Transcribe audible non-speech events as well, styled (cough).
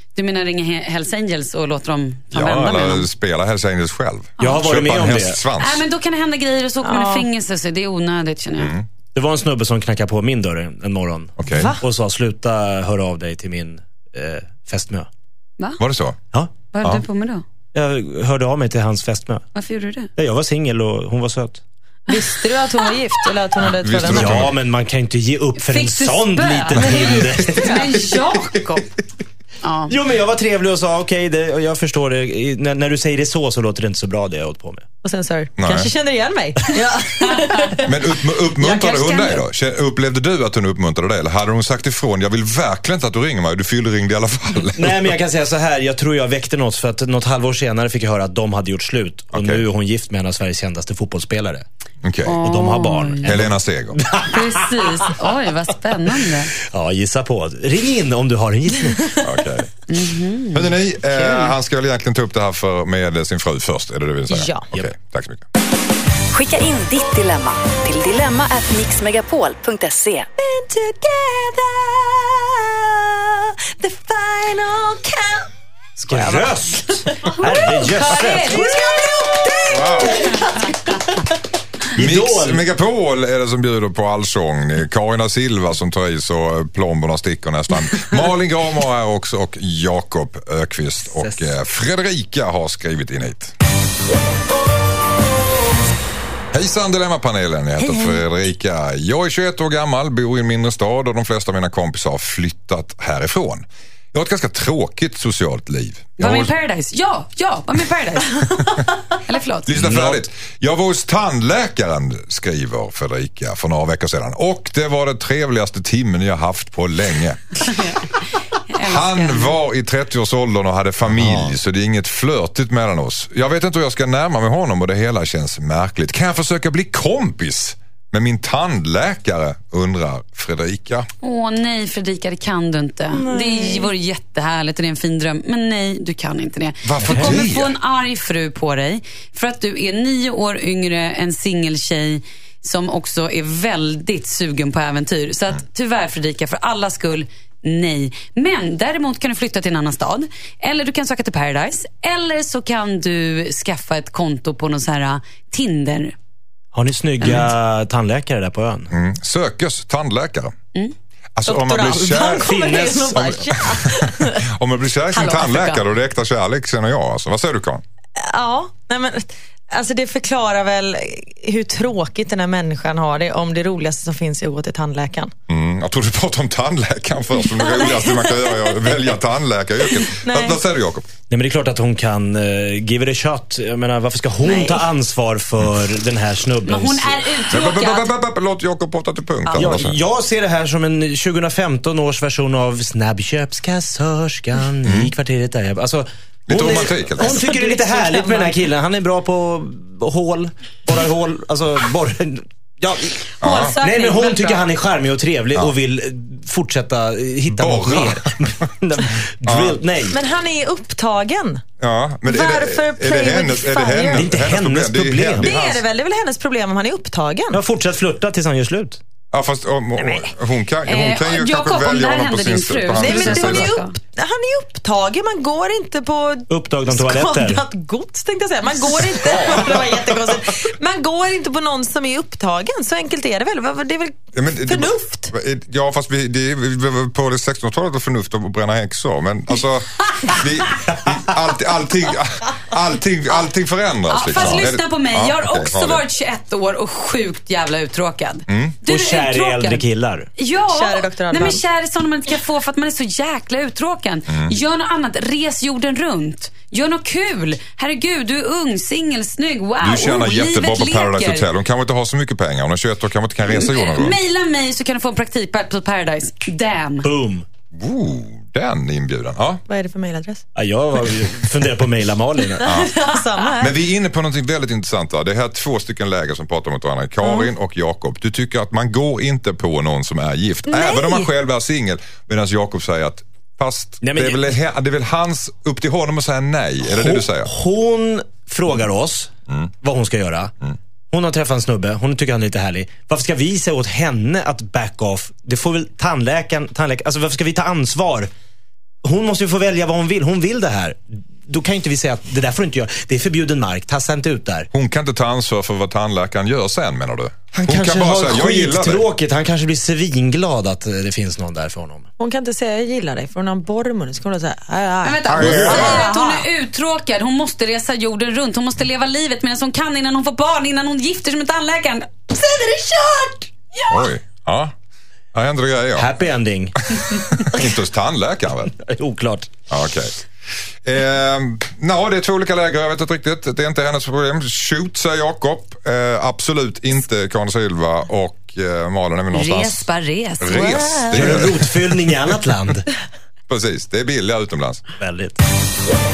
Du menar ringa He- Hells Angels och låta dem ta en Ja, vända med eller honom? spela Hells Angels själv. Jag har varit Köpa med en om det. hästsvans. Nej, men då kan det hända grejer och så kommer Ja. det fängelse. Så det är onödigt känner jag. Mm. Det var en snubbe som knackade på min dörr en- en morgon Okej. Va? och sa sluta höra av dig till min eh, fästmö. Var det så? Ja. Vad höll du på med då? Jag hörde av mig till hans fästmö. Varför gjorde du det? Ja, Jag var singel och hon var söt. Visste du att hon var gift eller att hon hade ett Visste du förhållande? Ja, men man kan ju inte ge upp för en Fick du sån spö? liten (laughs) hinder. Men Jakob! Ja. (laughs) Jo, men jag var trevlig och sa okej, det- och jag förstår det. I- När, när du säger det så, så låter det inte så bra det jag hållit på med. Och sen så här, Nej. kanske känner igen (laughs) mig. Men upp, Jag uppmuntrade kanske hon kan- dig då? Kä- Upplevde du att hon uppmuntrade dig? Eller hade hon sagt ifrån, jag vill verkligen inte att du ringer mig, du fylleringde i alla fall. Nej, men jag kan säga så här. Jag tror jag väckte något för att något halvår senare fick jag höra att de hade gjort slut. Och Okej. nu är hon gift med en av Sveriges kändaste fotbollsspelare. Okej. Och de har barn. Helena Seger. Mm. Precis. Oj, vad spännande. Ja, gissa på. Ring in om du har en gissning. Okej. (laughs) Hörrni, eh, han ska väl egentligen ta upp det här för, med sin fru först, är det det du vill säga? Ja. Okej, Japp. tack så mycket. Skicka in ditt dilemma till dilemma at mixmegapol.se. Ska jag (laughs) röst? Herrejösses. Wow. Mix Idol. Megapol är det som bjuder på allsång. Karina Silva som tar i så eh, plomberna sticker nästan. Malin Gramer är här också och Jakob Ökvist och eh, Fredrika har skrivit in hit. Hejsan Dilemmapanelen, jag heter Fredrika. Jag är 21 år gammal, bor i en mindre stad och de flesta av mina kompisar har flyttat härifrån. Jag har ett ganska tråkigt socialt liv. Jag Var har- med i Paradise? Ja, ja, var med i Paradise. Eller förlåt. Lyssna färdigt. Jag var hos tandläkaren, skriver Fredrika för några veckor sedan. Och det var den trevligaste timmen jag haft på länge. (laughs) Han var i 30-årsåldern och hade familj, så det är inget flörtigt mellan oss. Jag vet inte hur jag ska närma mig honom och det hela känns märkligt. Kan jag försöka bli kompis med min tandläkare, undrar Fredrika. Åh nej Fredrika, det kan du inte. Det vore jättehärligt och det är en fin dröm. Men nej, du kan inte det. Varför du kommer det? få en arg fru på dig för att du är nio år yngre, en singeltjej som också är väldigt sugen på äventyr. Så att, tyvärr Fredrika, för alla skull, nej. Men däremot kan du flytta till en annan stad. Eller du kan söka till Paradise. Eller så kan du skaffa ett konto på någon så här äh, Tinder. Har ni snygga tandläkare där på ön? Mm. Sökes tandläkare. Alltså om man blir kär, Mm. Han kommer in och bara, om, "Tja." (laughs) om man blir kär i sin Hallå, tandläkare Afrika. och det är äkta kärlek känner jag. Alltså. Vad säger du Karin? ja, nej men, alltså det förklarar väl hur tråkigt den här människan har det om det roligaste som finns är att gå till tandläkaren. Mm, jag trodde du pratade om tandläkaren först, som det roligaste man kan göra är att välja tandläkaryrket. Nej. Vad, vad säger du Jakob? Nej, men det är klart att hon kan eh, give it a shot. Jag menar, varför ska hon ta ansvar Mm. för den här Men snubbens... hon är uttråkad. Låt Jakob prata till punkt. här, Jag, vad säger du? jag ser det här som en 2015 års version av snabbköpskassörskan i kvarteret där jag... Alltså, Mm. Lite hon är- romantik, helt Hon enkelt. tycker det är lite härligt med den här killen. Han är bra på hål, borrar hål, alltså borr... Ja. Hålsökning, Nej men hon väldigt tycker bra. han är charmig och trevlig och vill eh, fortsätta eh, hitta något Borra. mer. Drill, nej. Men han är upptagen. Ja, men Varför är det, är det play with hennes, är det fire? hennes, Det är inte hennes Det är, problem. hen- Det det är är hans. det väl? Det är väl hennes problem om han är upptagen. Jag har fortsatt flirta tills han gör slut. Ja, fast om, om, hon kan, hon Eh, kan ju Jakob, kanske om det välja här honom på händer sin din sida. fru, på hans Nej, men sida. de är Ursäkta. upp, han är upptagen. Man går inte på Upptagna toaletter. skadat gods tänkte jag säga. Man går inte, det var jättekonstigt. Man går inte på någon som är upptagen. Så enkelt är det väl? Vad- Det är väl Ja, men det- eh, förnuft? Ja, fast vi, det, är- vi, vi- på det 1600-talet var förnuft att bränna häxor. Men alltså, vi, vi, allt, allting, allting, allting förändras. Ja, fast liksom. lyssna på mig. Ja, Mm. jag har okej, också Malin. varit 21 år och sjukt jävla uttråkad. Du Och kär i uttråkad. äldre killar. Ja, Kär i Dr. Alban. Nej, men kär i sådana man inte kan få för att man är så jäkla uttråkad. saken. Mm. Gör något annat. Res jorden runt. Gör något kul. Herregud, du är ung, singel, snygg. Wow. Du tjänar Oh, jättebra livet på Paradise leker. Hotel. Mm. Hon kanske inte har så mycket pengar. Hon är 21 år kanske inte kan resa jorden runt. Maila mig så kan du få en praktikplats på Paradise. Damn. Boom! Oh, den inbjudan. Ja. Vad är det för mejladress? Ja, jag var- funderar på att mejla Malin. Samma här. Men vi är inne på något väldigt intressant. va? Det är här två stycken läger som pratar mot varandra. Karin Mm. och Jakob. Du tycker att man går inte på någon som är gift. Även om man själv är singel. Medan Jakob säger att fast Nej, det, men är väl, det- he- det är väl hans, upp till honom att säga nej. Är det det du säger? Mm. Hon frågar oss vad hon ska göra. Hon har träffat en snubbe, hon tycker han är lite härlig. Varför ska vi säga åt henne att back off? Det får väl tandläkaren, tandläkaren, alltså varför ska vi ta ansvar? Hon måste ju få välja vad hon vill. Hon vill det här. Då kan ju inte vi säga att det där får du inte göra. Det är förbjuden mark, tassa inte ut där. Hon kan inte ta ansvar för vad tandläkaren gör sen menar du? Han hon kanske kan bara har säga, jag gillar dig. skittråkigt. Han kanske blir svinglad att eh, det finns någon där för honom. Hon kan inte säga jag gillar dig för hon har en borr i munnen. Så kommer hon säga aj, aj. Men vänta, hon säger att hon är uttråkad. Hon måste resa jorden runt. Hon måste leva livet medan hon kan innan hon får barn, innan hon gifter sig med tandläkaren. Sen är det kört! Ja! Oj, ja. Här händer det grejer. (laughs) Happy ending. Inte hos tandläkaren väl? Oklart. Ja, Okej. Ehm, nå, det är två olika läger, jag vet inte riktigt. Det är inte hennes problem. Shoot, säger Jakob. Eh, absolut inte Karin Silva och eh, Malin är väl någonstans. Res, bara res. Res. Det Gör en är, rotfyllning i (laughs) annat land. precis, det är billiga utomlands. Väldigt.